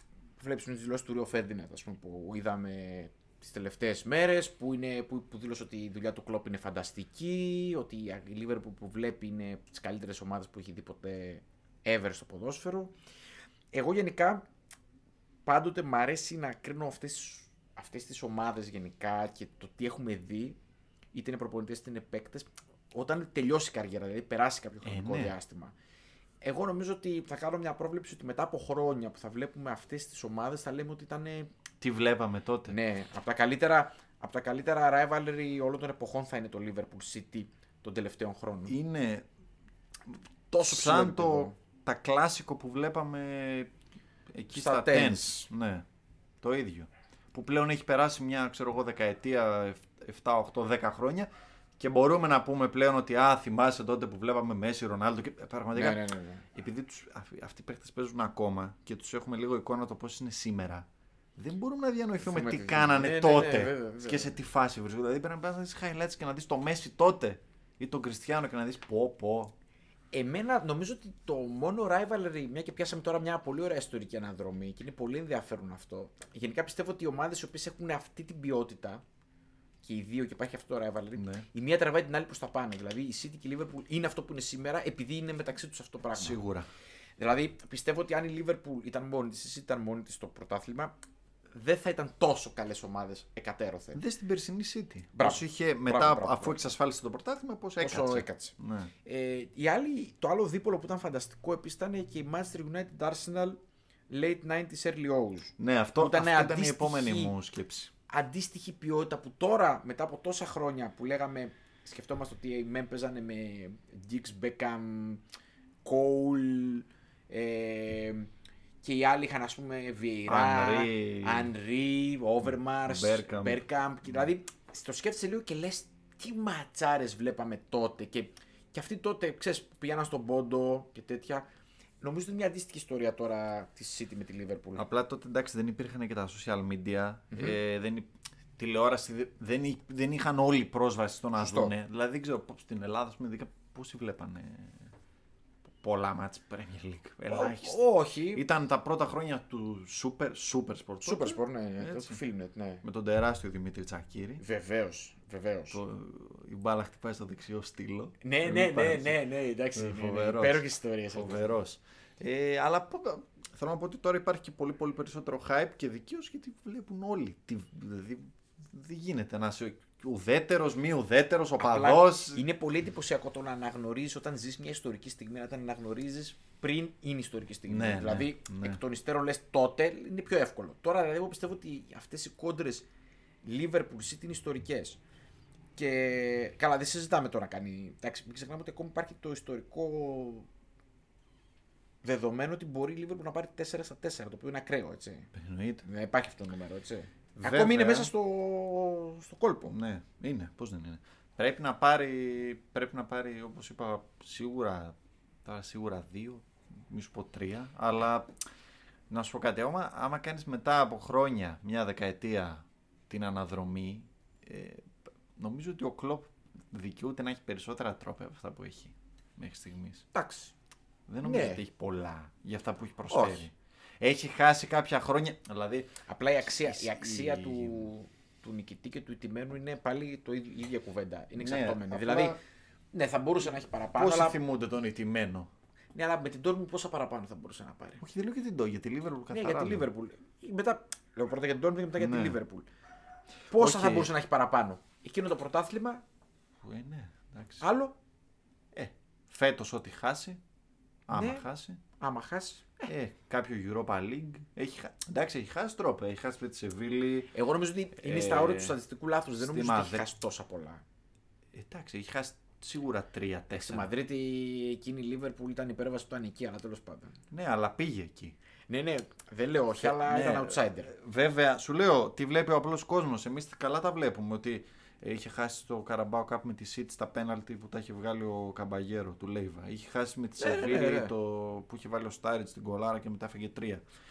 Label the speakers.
Speaker 1: βλέπεις τις δηλώσεις του Ρίο Φέντινετ, ας πούμε, που είδαμε τις τελευταίες μέρες, που, είναι, που, που δήλωσε ότι η δουλειά του Κλόπ είναι φανταστική, ότι η Liverpool που βλέπει είναι από τις καλύτερες ομάδες που έχει δει ποτέ ever στο ποδόσφαιρο. Εγώ γενικά πάντοτε μ' αρέσει να κρίνω αυτές, αυτές τις ομάδες γενικά και το τι έχουμε δει, είτε είναι προπονητές είτε είναι παίκτες, όταν τελειώσει η καριέρα, δηλαδή περάσει κάποιο χρονικό
Speaker 2: ναι.
Speaker 1: διάστημα. Εγώ νομίζω ότι θα κάνω μια πρόβλεψη ότι μετά από χρόνια που θα βλέπουμε αυτές τις ομάδες θα λέμε ότι ήταν ε,
Speaker 2: Τι βλέπαμε τότε.
Speaker 1: ναι, από τα καλύτερα, από τα καλύτερα rivalry όλων των εποχών θα είναι το Liverpool City των τελευταίων χρόνων.
Speaker 2: Είναι
Speaker 1: Τόσο ψηλό
Speaker 2: σαν
Speaker 1: επίπεδο.
Speaker 2: το τα κλασικό που βλέπαμε εκεί
Speaker 1: Στα
Speaker 2: στα,
Speaker 1: tens.
Speaker 2: tens. Ναι, το ίδιο. Που πλέον έχει περάσει μια, ξέρω εγώ, δεκαετία, 7, 8, 10 χρόνια και μπορούμε να πούμε πλέον ότι α, θυμάσαι τότε που βλέπαμε Μέση, Ρονάλντο και ε, πραγματικά.
Speaker 1: Ναι, ναι, ναι, ναι.
Speaker 2: Επειδή τους, αυ- αυτοί οι παίχτες παίζουν ακόμα και τους έχουμε λίγο εικόνα το πώς είναι σήμερα, δεν μπορούμε να διανοηθούμε
Speaker 1: Θυμάται
Speaker 2: τι
Speaker 1: τι-
Speaker 2: κάνανε
Speaker 1: ναι, ναι,
Speaker 2: τότε
Speaker 1: ναι, βέβαια, βέβαια.
Speaker 2: και σε τι φάση βρίσκονται. Δηλαδή πρέπει να πας να δεις highlights και να δεις το Μέση τότε ή τον Κριστιανό και να δεις πω πω.
Speaker 1: Εμένα νομίζω ότι το μόνο rivalry, μια και πιάσαμε τώρα μια πολύ ωραία ιστορική αναδρομή και είναι πολύ ενδιαφέρον αυτό. Γενικά πιστεύω ότι οι ομάδε οι οποίε έχουν αυτή την ποιότητα και οι δύο και υπάρχει αυτό το rivalry,
Speaker 2: Ναι.
Speaker 1: η μία τραβάει την άλλη προ τα πάνω. Δηλαδή η City και η Liverpool είναι αυτό που είναι σήμερα επειδή είναι μεταξύ του αυτό το πράγμα.
Speaker 2: Σίγουρα.
Speaker 1: Δηλαδή πιστεύω ότι αν η Liverpool ήταν μόνη τη, η City ήταν μόνη τη στο πρωτάθλημα, δεν θα ήταν τόσο καλέ ομάδε εκατέρωθεν.
Speaker 2: Δε στην περσινή City.
Speaker 1: Μπράβο.
Speaker 2: Πώς είχε μετά,
Speaker 1: Μπράβο, μπράβο,
Speaker 2: αφού
Speaker 1: μπράβο.
Speaker 2: εξασφάλισε το πρωτάθλημα, πώ
Speaker 1: Όσο
Speaker 2: έκατσε.
Speaker 1: έκατσε.
Speaker 2: Ναι.
Speaker 1: Ε, η άλλη, το άλλο δίπολο που ήταν φανταστικό επίση ήταν και η Manchester United Arsenal late 90s early O's.
Speaker 2: ναι, αυτό,
Speaker 1: Που
Speaker 2: αυτή
Speaker 1: ήταν
Speaker 2: ήταν η
Speaker 1: αντίστοιχη.
Speaker 2: επόμενη μου σκέψη.
Speaker 1: Αντίστοιχη ποιότητα που τώρα μετά από τόσα χρόνια που λέγαμε, σκεφτόμαστε ότι ε, οι Μεν παίζανε με Diggs, Beckham, Cole ε, και οι άλλοι είχαν ας πούμε Βιερά,
Speaker 2: Henry.
Speaker 1: Ανρί, Overmars,
Speaker 2: Bergkamp.
Speaker 1: Bergkamp. Και Δηλαδή το σκέφτεσαι λίγο και λες τι ματσάρες βλέπαμε τότε και, και αυτοί τότε ξέρεις πηγαίναν στον πόντο και τέτοια. Νομίζω ότι είναι μια αντίστοιχη ιστορία τώρα τη City με τη Liverpool.
Speaker 2: Απλά τότε εντάξει δεν υπήρχαν και τα social media. ε, δεν, υ- τηλεόραση δε- δεν, εί- δεν είχαν όλοι πρόσβαση στο να
Speaker 1: Σωστό.
Speaker 2: δουνε. Δηλαδή δεν ξέρω πώς στην Ελλάδα, ας πούμε, ειδικά πόσοι βλέπανε πολλά μάτς Premier League. Ελάχιστα.
Speaker 1: Ό, Όχι.
Speaker 2: Ήταν τα πρώτα χρόνια του Super, Super Sport. τότε,
Speaker 1: Σούπερ σπορ, ναι, ναι,
Speaker 2: Έτσι.
Speaker 1: το Filmnet, ναι.
Speaker 2: Με τον τεράστιο Δημήτρη Τσακύρη.
Speaker 1: Βεβαίω, βεβαίω.
Speaker 2: Το, η μπάλα χτυπάει στο δεξιό στήλο.
Speaker 1: Ναι,
Speaker 2: Δεν
Speaker 1: ναι, ναι,
Speaker 2: υπάρχει.
Speaker 1: ναι, ναι, εντάξει.
Speaker 2: Ε,
Speaker 1: ναι, ναι,
Speaker 2: φοβερός.
Speaker 1: Υπέροχες ιστορίες.
Speaker 2: Φοβερό. Ε, αλλά πο- θέλω να πω ότι τώρα υπάρχει και πολύ, πολύ περισσότερο hype και δικαίω γιατί βλέπουν όλοι. Τι, δηλαδή, δεν γίνεται να είσαι ουδέτερο, μη ουδέτερο,
Speaker 1: Απλά
Speaker 2: οπαδό.
Speaker 1: Είναι πολύ εντυπωσιακό το να αναγνωρίζει όταν ζει μια ιστορική στιγμή, όταν αναγνωρίζει πριν είναι η ιστορική στιγμή.
Speaker 2: Ναι, ναι,
Speaker 1: δηλαδή,
Speaker 2: ναι.
Speaker 1: εκ των υστέρων λε τότε, είναι πιο εύκολο. Τώρα, δηλαδή, εγώ πιστεύω ότι αυτέ οι κόντρε Liverpool City είναι ιστορικέ. Και καλά, δεν συζητάμε τώρα κάνει. Εντάξει, μην ξεχνάμε ότι ακόμη υπάρχει το ιστορικό δεδομένο ότι μπορεί η Liverpool να πάρει 4 στα 4, το οποίο είναι ακραίο, έτσι.
Speaker 2: Εννοείται.
Speaker 1: Ναι, υπάρχει αυτό το νούμερο, έτσι.
Speaker 2: Βέβαια.
Speaker 1: Ακόμη είναι μέσα στο, στο κόλπο.
Speaker 2: Ναι, είναι. Πώ δεν είναι. Πρέπει να πάρει, πρέπει να πάρει όπω είπα, σίγουρα, τώρα σίγουρα δύο, μη σου πω τρία. Αλλά να σου πω κάτι. Άμα, άμα κάνει μετά από χρόνια, μια δεκαετία την αναδρομή, ε, νομίζω ότι ο Κλοπ δικαιούται να έχει περισσότερα τρόπια από αυτά που έχει μέχρι στιγμή.
Speaker 1: Εντάξει.
Speaker 2: Δεν νομίζω
Speaker 1: Ναι.
Speaker 2: ότι έχει πολλά για αυτά που έχει προσφέρει.
Speaker 1: Όχι.
Speaker 2: Έχει χάσει κάποια χρόνια. Δηλαδή,
Speaker 1: Απλά η αξία, η
Speaker 2: Ισχύει.
Speaker 1: αξία του, του νικητή και του ηττημένου είναι πάλι το ίδιο, η ίδια κουβέντα. Είναι
Speaker 2: Ναι,
Speaker 1: εξαρτώμενη.
Speaker 2: απλά-
Speaker 1: Δηλαδή, ναι, θα μπορούσε να έχει παραπάνω,
Speaker 2: πόσοι
Speaker 1: αλλά,
Speaker 2: θυμούνται τον ηττημένο.
Speaker 1: ναι, αλλά με την Dortmund πόσα παραπάνω θα μπορούσε να πάρει.
Speaker 2: Όχι, δεν λέω για την Ντό, για τη Λίβερπουλ
Speaker 1: Ναι,
Speaker 2: καθαρά.
Speaker 1: για τη
Speaker 2: λέω.
Speaker 1: Λίβερπουλ. Μετά, λέω πρώτα για την Dortmund και μετά για τη
Speaker 2: Ναι.
Speaker 1: Λίβερπουλ. Πόσα θα
Speaker 2: Οκ.
Speaker 1: μπορούσε να έχει παραπάνω. Εκείνο το πρωτάθλημα,
Speaker 2: Που, Ε, ναι, εντάξει.
Speaker 1: άλλο,
Speaker 2: Ε, φέτος ό,τι χάσει, άμα
Speaker 1: Ναι.
Speaker 2: χάσει,
Speaker 1: άμα χάσει.
Speaker 2: ε, κάποιο Europa League. Έχει, χα- εντάξει, έχει χάσει τρόπο. Έχει χάσει με τη Σεβίλη.
Speaker 1: Εγώ νομίζω ότι είναι
Speaker 2: Ε,
Speaker 1: στα όρια του στατιστικού λάθου. Δεν
Speaker 2: στη
Speaker 1: νομίζω ότι έχει
Speaker 2: Μαδρίτη.
Speaker 1: χάσει τόσα πολλά.
Speaker 2: Ε, εντάξει, έχει χάσει σίγουρα
Speaker 1: Στη
Speaker 2: τρία-τέσσερα.
Speaker 1: Μαδρίτη εκείνη η Λίβερπουλ ήταν υπέρβαση που ήταν εκεί, αλλά τέλο πάντων.
Speaker 2: Ναι, αλλά πήγε εκεί.
Speaker 1: Ναι, ναι, δεν λέω όχι, αλλά
Speaker 2: ναι.
Speaker 1: ήταν outsider.
Speaker 2: Ε, Βέβαια, σου λέω, τι βλέπει ο απλό κόσμο. Εμεί καλά τα βλέπουμε. Ότι ε, είχε χάσει το Καραμπάο Cup με τη City στα πέναλτι που τα είχε βγάλει ο Καμπαγέρο του Λέιβα. Είχε χάσει με τη
Speaker 1: Ναι, ναι,
Speaker 2: Σεβίλη
Speaker 1: ναι, ναι.
Speaker 2: το που είχε βάλει ο Στάριτ στην κολάρα και μετά φεγε τρία.